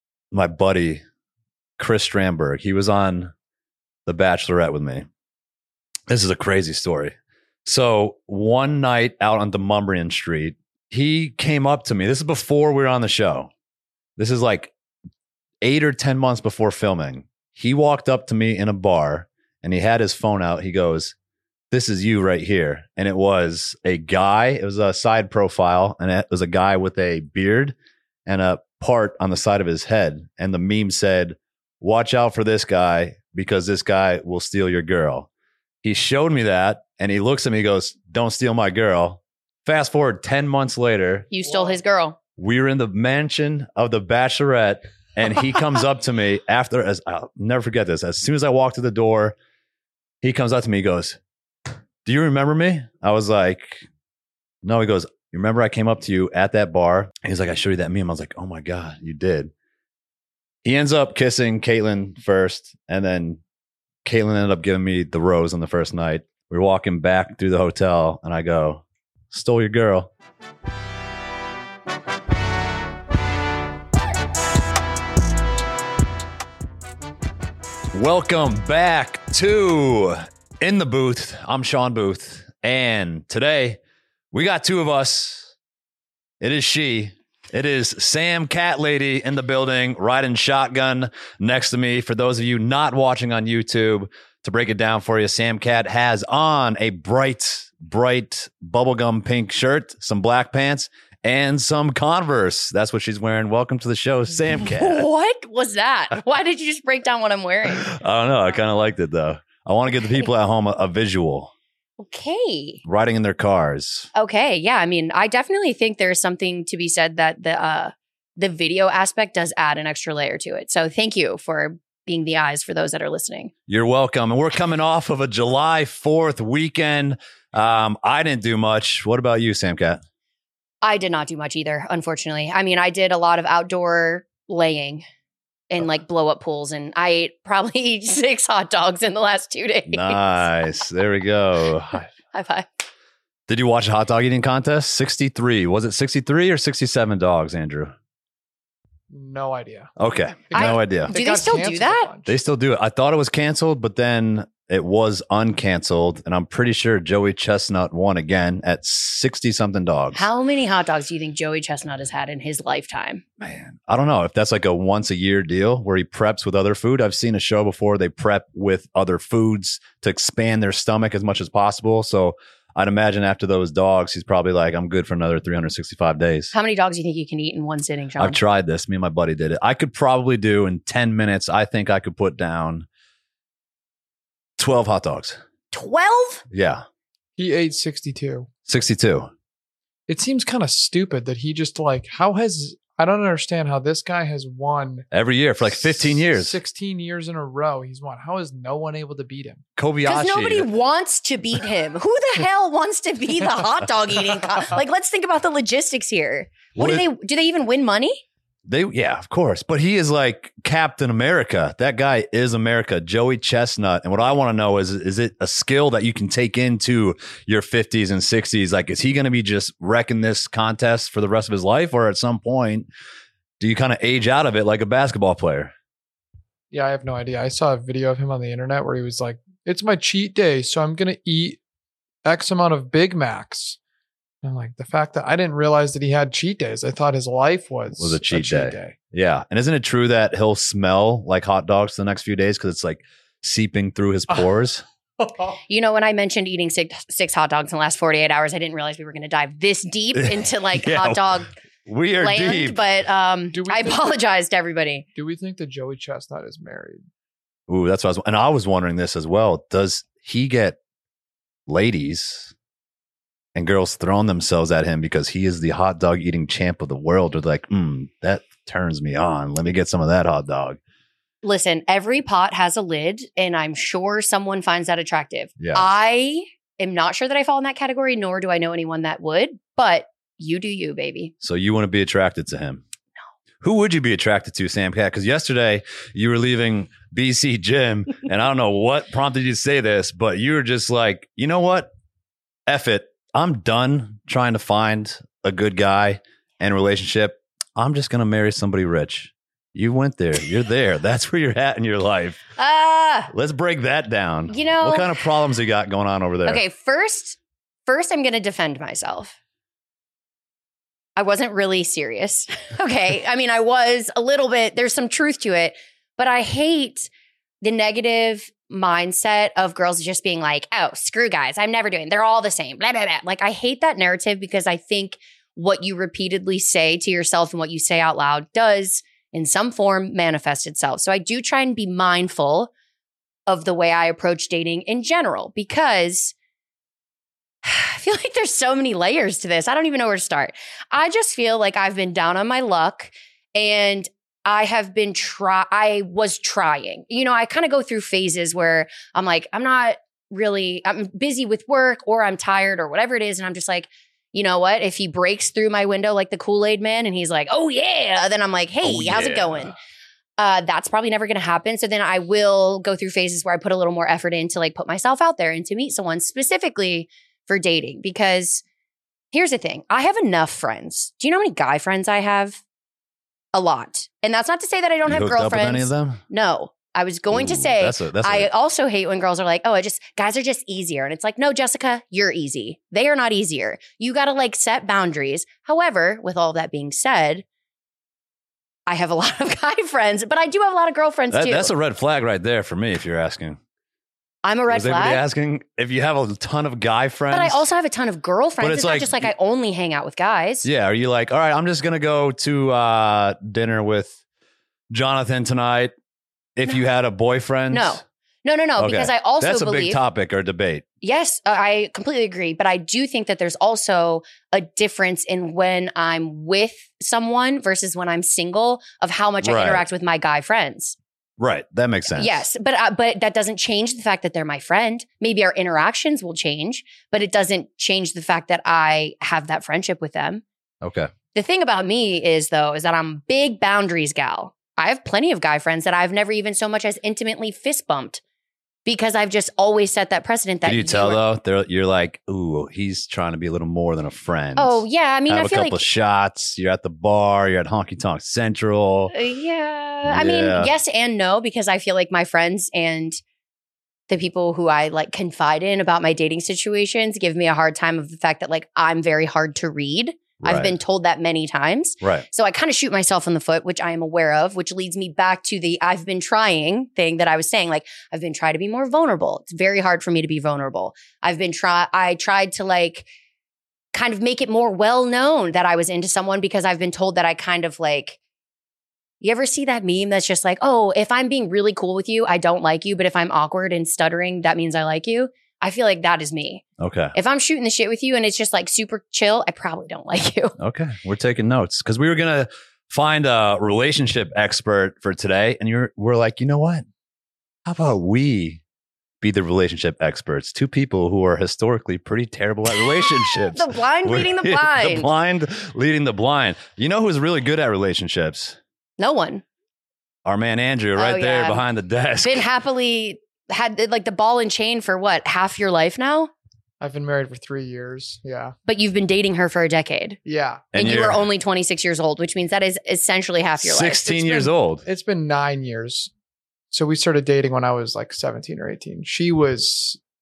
my buddy Chris Strandberg. He was on The Bachelorette with me. This is a crazy story. So one night out on Demumbrian Street, he came up to me. This is before we were on the show. This is like eight or 10 months before filming. He walked up to me in a bar and he had his phone out. He goes, This is you right here. And it was a guy, it was a side profile, and it was a guy with a beard and a part on the side of his head. And the meme said, Watch out for this guy because this guy will steal your girl. He showed me that and he looks at me, he goes, Don't steal my girl. Fast forward 10 months later, You stole his girl. we were in the mansion of the bachelorette and he comes up to me after as I'll never forget this. As soon as I walk to the door, he comes up to me, he goes, Do you remember me? I was like, No, he goes, You remember I came up to you at that bar? And he's like, I showed you that meme. I was like, Oh my God, you did. He ends up kissing Caitlyn first, and then Caitlyn ended up giving me the rose on the first night. We We're walking back through the hotel, and I go, Stole your girl. Welcome back to In the Booth. I'm Sean Booth, and today we got two of us. It is she. It is Sam Cat Lady in the building, riding shotgun next to me. For those of you not watching on YouTube, to break it down for you, Sam Cat has on a bright, bright bubblegum pink shirt, some black pants, and some Converse. That's what she's wearing. Welcome to the show, Sam Cat. What was that? Why did you just break down what I'm wearing? I don't know. I kind of liked it though. I want to give the people at home a, a visual Okay. riding in their cars. Okay. Yeah. I mean, I definitely think there's something to be said that the uh the video aspect does add an extra layer to it. So thank you for being the eyes for those that are listening. You're welcome. And we're coming off of a July 4th weekend. Um, I didn't do much. What about you, Samcat? I did not do much either, unfortunately. I mean, I did a lot of outdoor laying in like blow up pools and I ate probably six hot dogs in the last two days. Nice. There we go. High five. Did you watch a hot dog eating contest? 63. Was it 63 or 67 dogs, Andrew? No idea. Okay. I- No idea. they got still do canceled a that? bunch. They still do it. I thought it was canceled, but then it was uncanceled. And I'm pretty sure Joey Chestnut won again at 60 something dogs. How many hot dogs do you think Joey Chestnut has had in his lifetime? Man, I don't know if that's like a once a year deal where he preps with other food. I've seen a show before they prep with other foods to expand their stomach as much as possible. So I'd imagine after those dogs, he's probably like, I'm good for another 365 days. How many dogs do you think you can eat in one sitting, Sean? I've tried this. Me and my buddy did it. I could probably do in 10 minutes, I think I could put down 12 hot dogs. 12? Yeah, He ate 62. 62. It seems kind of stupid that he just like, how has, I don't understand how this guy has won Every year for like 15 s- years. 16 years in a row. He's won. How is no one able to beat him? Kobayashi. Because nobody wants to beat him. Who the hell wants to be the hot dog eating? co- like, let's think about the logistics here. What, do What- they do? They even win money? They yeah, of course. But he is like Captain America. That guy is America, Joey Chestnut. And what I want to know is is it a skill that you can take into your 50s and 60s? Like is he going to be just wrecking this contest for the rest of his life or at some point do you kind of age out of it like a basketball player? Yeah, I have no idea. I saw a video of him on the internet where he was like, it's my cheat day, so I'm going to eat X amount of Big Macs. And I'm like, the fact that I didn't realize that he had cheat days, I thought his life was, Was a cheat day. Yeah. And isn't it true that he'll smell like hot dogs the next few days cuz it's like seeping through his pores? You know, when I mentioned eating six, six hot dogs in the last 48 hours, I didn't realize we were going to dive this deep into like Yeah. hot dog we are land. deep. But um, Do we I think- apologize to everybody. Do we think that Joey Chestnut is married? Ooh, that's what I was, and I was wondering this as well. Does he get ladies and girls throwing themselves at him because he is the hot dog eating champ of the world? Or like, mm, that turns me on. Let me get some of that hot dog. Listen, every pot has a lid, and I'm sure someone finds that attractive. Yeah. I am not sure that I fall in that category, nor do I know anyone that would, but you do you, baby. So you want to be attracted to him? Who would you be attracted to, Sam Cat? Because yesterday you were leaving BC Gym, and I don't know what prompted you to say this, but you were just like, you know what? F it. I'm done trying to find a good guy and relationship. I'm just going to marry somebody rich. You went there. You're there. That's where you're at in your life. Ah, Let's break that down. You know- what kind of problems you got going on over there? okay. First, first, I'm going to defend myself. I wasn't really serious. okay. I mean, I was a little bit, there's some truth to it, but I hate the negative mindset of girls just being like, oh, screw guys. I'm never doing, they're all the same, blah, blah, blah. Like, I hate that narrative because I think what you repeatedly say to yourself and what you say out loud does in some form manifest itself. So I do try and be mindful of the way I approach dating in general because I feel like there's so many layers to this. I don't even know where to start. I just feel like I've been down on my luck and I have been try I was trying. You know, I kind of go through phases where I'm like I'm not really I'm busy with work or I'm tired or whatever it is and I'm just like you know what? If he breaks through my window like the Kool-Aid man and he's like, "Oh yeah." Then I'm like, "Hey, Oh, how's yeah. it going?" Uh, that's probably never going to happen. So then I will go through phases where I put a little more effort in to like put myself out there and to meet someone specifically for dating because here's the thing I have enough friends. Do you know how many guy friends I have? A lot. And that's not to say that I You don't have hooked up with girlfriends. any of them? No, I was going to Ooh, say. that's a, that's I a, also hate when girls are like, "Oh, I just guys are just easier," and it's like, "No, Jessica, you're easy. They are not easier. You got to like set boundaries." However, with all that being said, I have a lot of guy friends, but I do have a lot of girlfriends that- too. that's a red flag right there for me. If you're asking, I'm a red was anybody flag, asking if you have a ton of guy friends? but I also have a ton of girlfriends. But It's, it's not like- just like I only hang out with guys. Yeah. Are you like, all right, I'm just going to go to uh, dinner with Jonathan tonight if you had a boyfriend? No. No, no, no, Okay. because I also That's a believe big topic or debate. Yes, uh, I completely agree. But I do think that there's also a difference in when I'm with someone versus when I'm single of how much Right. I interact with my guy friends. Right. That makes sense. Yes, but uh, but that doesn't change the fact that they're my friend. Maybe our interactions will change, but it doesn't change the fact that I have that friendship with them. Okay. The thing about me is though is that I'm a big boundaries gal. I have plenty of guy friends that I've never even so much as intimately fist bumped because I've just always set that precedent that Can you tell are- though? They're, you're like, ooh, he's trying to be a little more than a friend. Oh yeah, I mean have I a feel couple of like shots. You're at the bar. You're at Honky Tonk Central. Uh, yeah. I mean, Yeah. yes and no, because I feel like my friends and the people who I like confide in about my dating situations give me a hard time of the fact that like I'm very hard to read. I've Right. been told that many times. right. So I kind of shoot myself in the foot, which I am aware of, which leads me back to the I've been trying thing that I was saying. Like, I've been trying to be more vulnerable. It's very hard for me to be vulnerable. I've been try I tried to like kind of make it more well known that I was into someone because I've been told that I kind of like you ever see that meme that's just like, oh, if I'm being really cool with you, I don't like you, but if I'm awkward and stuttering, that means I like you. I feel like that is me. Okay. If I'm shooting the shit with you and it's just like super chill, I probably don't like you. Okay. We're taking notes because we were going to find a relationship expert for today. And you're, we're like, you know what? How about we be the relationship experts? Two people who are historically pretty terrible at relationships. the blind We're- leading the blind. the blind leading the blind. You know who's really good at relationships? No one. Our man Andrew, right Oh, there yeah. behind the desk. Been happily had like the ball and chain for what, half your life now? I've been married for three years. Yeah. But you've been dating her for a decade. Yeah. And, you you're were only 26 years old, which means that is essentially half your life. 16 It's years been- old. It's been nine years. So we started dating when I was like 17 or 18. She was